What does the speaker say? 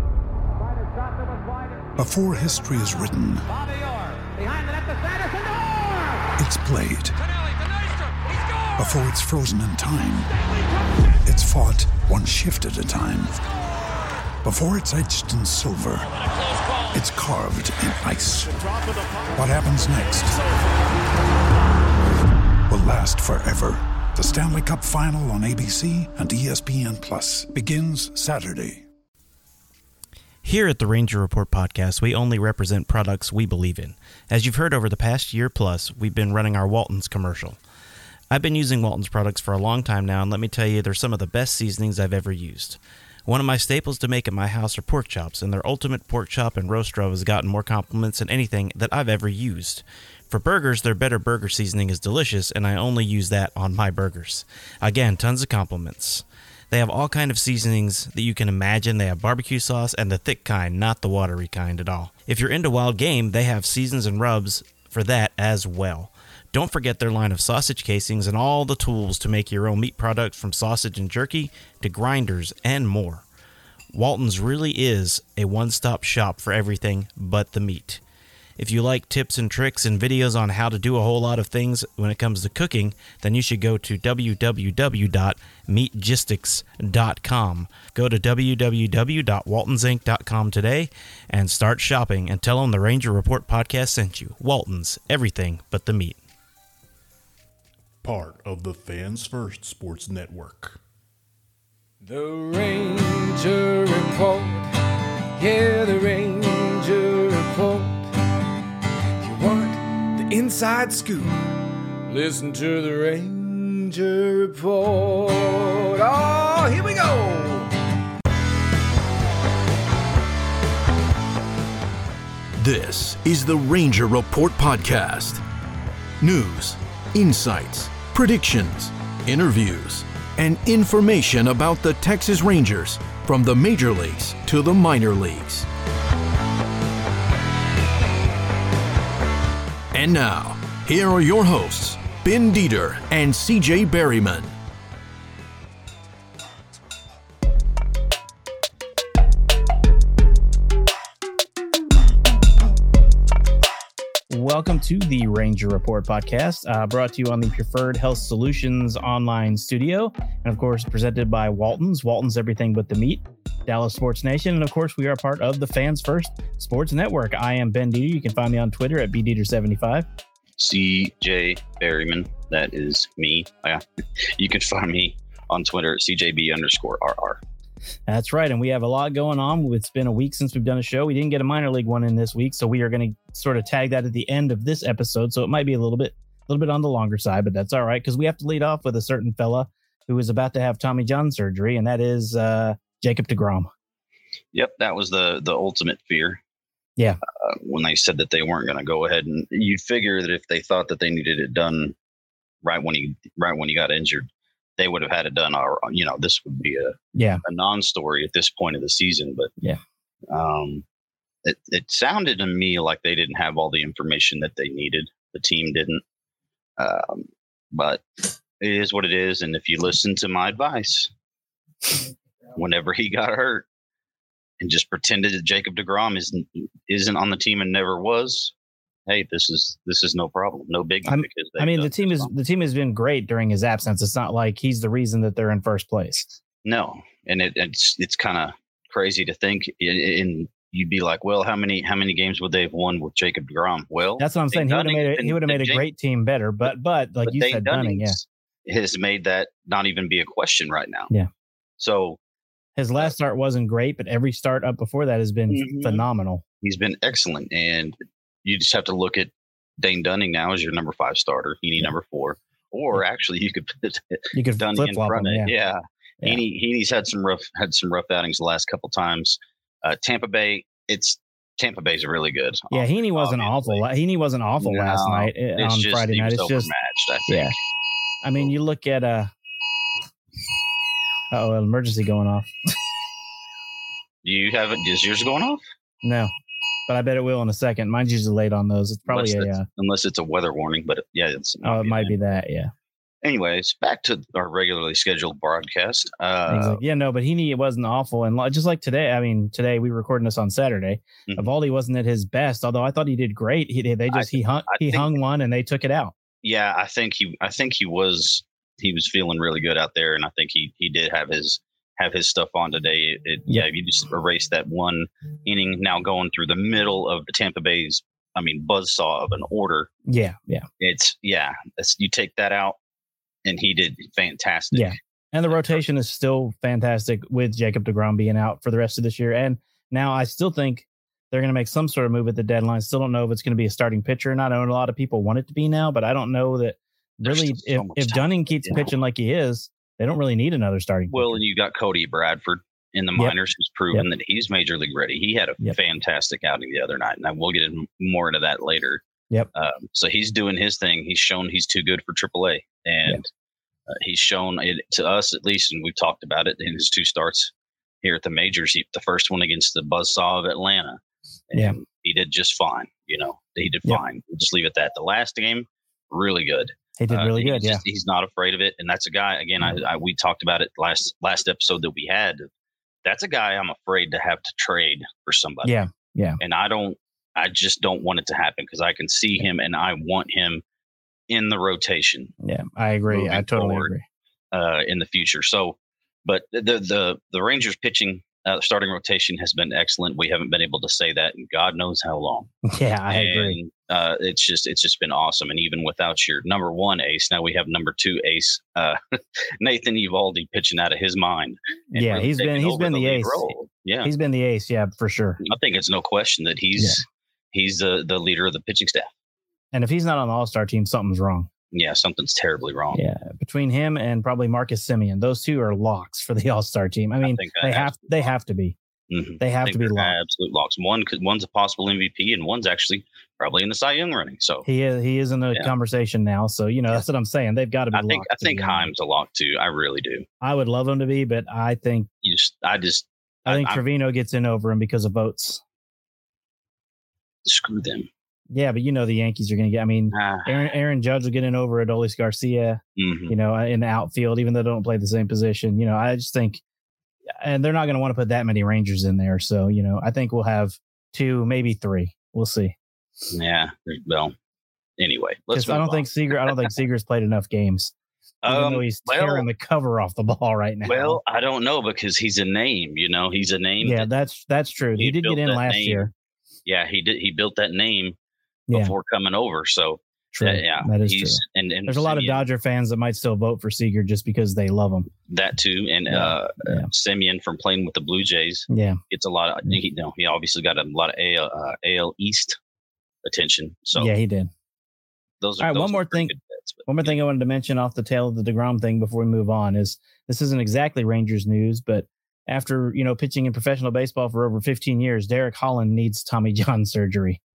Before history is written, it's played. Before it's frozen in time, it's fought one shift at a time. Before it's etched in silver, it's carved in ice. What happens next will last forever. The Stanley Cup Final on ABC and E ESPN Plus begins Saturday. Here at the Ranger Report podcast, we only represent products we believe in. As you've heard over the past year plus, we've been running our Walton's commercial. I've been using Walton's products for a long time now, and let me tell you, they're some of the best seasonings I've ever used. One of my staples to make at my house are pork chops, and their ultimate pork chop and roast rub has gotten more compliments than anything that I've ever used. For burgers, their better burger seasoning is delicious, and I only use that on my burgers. Again, tons of compliments. They have all kind of seasonings that you can imagine. They have barbecue sauce and the thick kind, not the watery kind at all. If you're into wild game, they have seasons and rubs for that as well. Don't forget their line of sausage casings and all the tools to make your own meat products from sausage and jerky to grinders and more. Walton's really is a one stop shop for everything but the meat. If you like tips and tricks and videos on how to do a whole lot of things when it comes to cooking, then you should go to www.meatgistics.com. Go to www.waltonsinc.com today and start shopping and tell them the Ranger Report podcast sent you. Walton's, everything but the meat. Part of the Fans First Sports Network. The Ranger Report. Yeah, the Ranger Report. You want the inside scoop? Listen to the Ranger Report. Oh, here we go. This is the Ranger Report Podcast. News, insights, predictions, interviews, and information about the Texas Rangers from the major leagues to the minor leagues. And now, here are your hosts, Ben Dieter and CJ Berryman. Welcome to the Ranger Report podcast, uh, brought to you on the Preferred Health Solutions online studio, and of course, presented by Walton's, Walton's Everything But the Meat, Dallas Sports Nation. And of course, we are part of the Fans First Sports Network. I am Ben Dieter. You can find me on Twitter at BDieter75. CJ Berryman. That is me. Oh, Yeah. You can find me on Twitter, CJB underscore RR. That's right. And we have a lot going on. It's been a week since we've done a show. We didn't get a minor league one in this week, so we are going to sort of tag that at the end of this episode. So it might be a little bit, a little bit on the longer side, but that's all right because we have to lead off with a certain fella who is about to have Tommy John surgery, and that is uh, Jacob Degrom. Yep, that was the the ultimate fear. Yeah. Uh, when they said that they weren't going to go ahead and you'd figure that if they thought that they needed it done right when he right when he got injured, they would have had it done or you know, this would be a Yeah, a non-story at this point of the season, but Yeah. um, it it sounded to me like they didn't have all the information that they needed. The team didn't, um, but it is what it is. And if you listen to my advice, whenever he got hurt, and just pretended that Jacob Degrom isn't isn't on the team and never was, hey, this is this is no problem, no big. I'm- because I they've mean the done team this is the team has been great during his absence. It's not like he's the reason that they're in first place. No, and it, it's it's kind of crazy to think. i- And you'd be like, well, how many how many games would they have won with Jacob Degrom? Well, That's what I'm saying. He would have Dunning made a, and- he would have and made a Jake- great team better, but but like you Dane said, Dunning, yeah. Dunning's has made that not even be a question right now. Yeah. So His last start wasn't great, but every start up before that has been Mhm. phenomenal. he's been excellent, and you just have to look at Dane Dunning now as your number five starter. You need number four, or actually, you could put You could Dunning flip in flop him. front of Yeah. yeah. Yeah. Heaney, Heaney's had some rough had some rough outings the last couple times. Uh, Tampa Bay, it's Tampa Bay's really good. Yeah, Heaney wasn't Obviously. awful. Heaney wasn't awful last No, night uh, it's on just- Friday he night. was It's just overmatched, I think. yeah. I mean, you look at uh oh, an emergency going off. Do you have it? Is yours going off? No, but I bet it will in a second. Mine's usually late on those. It's probably unless, a it's, uh, unless it's a weather warning, but it- yeah, it's oh, it might be that. Yeah, Anyways, back to our regularly scheduled broadcast. And he's Uh, like, yeah, no, but Heaney it wasn't awful, and li- just like today, I mean, today we were recording this on Saturday. Mhm. Evaldi wasn't at his best, although I thought he did great. He they just he hung I he think- hung one and they took it out. yeah, I think he, I think he was, he was feeling really good out there, and I think he, he did have his, have his stuff on today. It, it- Yeah. yeah, if you just erase that one inning, now going through the middle of the Tampa Bay's, I mean, buzzsaw of an order. Yeah, yeah, It's yeah, it's, you take that out, and he did fantastic. Yeah. and the rotation is still fantastic with Jacob Degrom being out for the rest of this year, and now I still think they're going to make some sort of move at the deadline. Still don't know if it's going to be a starting pitcher or not. I know a lot of people want it to be now, but I don't know that There's really. still so If, much if time Dunning keeps you know. pitching like he is, they don't really need another starting. Well, and you got Cody Bradford in the Yep. minors who's proven that he's major league ready. He had a Yep. fantastic outing the other night, and I will get in more into that later. Yep. Um, so he's doing his thing. He's shown he's too good for AAA, and uh, he's shown it to us at least, and we've talked about it in his two starts here at the majors. He, the first one against the buzzsaw of Atlanta, and Yeah. he did just fine. You know, he did Yep. fine. We'll just leave it at that. The last game, really good. He did Uh, really he good. just- Yeah, Mm-hmm. he's not afraid of it, and that's a guy. Again, I, I we talked about it last last episode that we had. That's a guy I'm afraid to have to trade for somebody. yeah. and I don't. I just don't want it to happen because I can see him and I want him in the rotation Yeah, I agree. I moving totally forward. agree. uh, in the future. So, but the the the Rangers pitching uh, starting rotation has been excellent. We haven't been able to say that in God knows how long. Yeah, I agree. And, uh, it's just it's just been awesome. And even without your number one ace, now we have number two ace, uh, Nathan Evaldi pitching out of his mind. and Yeah, really he's been taking he's over been the, lead ace. role. Yeah, He's been the ace. Yeah, for sure. I think it's no question that he's he's the the leader of the pitching staff. And if he's not on the All Star team, something's wrong. Yeah, something's terribly wrong. Yeah, between him and probably Marcus Simeon, those two are locks for the All Star team. I mean, think they I have they have to be Mhm. they have think to be they're locked. absolute locks. One could, one's a possible MVP, and one's actually probably in the Cy Young running. So He is he is in the Yeah. conversation now, so you know that's what I'm saying. They've got to be. I think locked, I to be think honest. Heim's a lock too. I really do. I would love him to be, but I think You just I just I, think I- I'm- Trevino gets in over him because of votes. screw them. Yeah, but you know the Yankees are going to get. I mean, Ah, Aaron Aaron Judge will get in over Adolis Garcia. mhm. you know, uh, in the outfield, even though they don't play the same position. You know, I just think, and they're not going to want to put that many Rangers in there. So, you know, I think we'll have two, maybe three. We'll see. Yeah. Well, anyway, let's. 'Cause I move don't on. think Seager, I don't think Seager's played enough games. Even though Um, he's tearing well, the cover off the ball right now. well, I don't know because he's a name. You know, he's a name. yeah, that- that's that's true. He he did built get in that last name. year. yeah. He did. He built that name Yeah. before coming over. So True. that- yeah, that is true. he's and, and There's a lot of Simeon, Dodger fans that might still vote for Seager just because they love him. that too, and Yeah, uh, yeah. Mm. Simeon from playing with the Blue Jays Yeah. gets a lot of. He, no, he obviously got a lot of AL, uh, AL East attention. So yeah, he did. those. Are, All right, those one are more pretty thing- good bets, but- One more thing I wanted to mention off the tail of the DeGrom thing before we move on is this isn't exactly Rangers news, but after, you know, pitching in professional baseball for over 15 years, Derek Holland needs Tommy John surgery.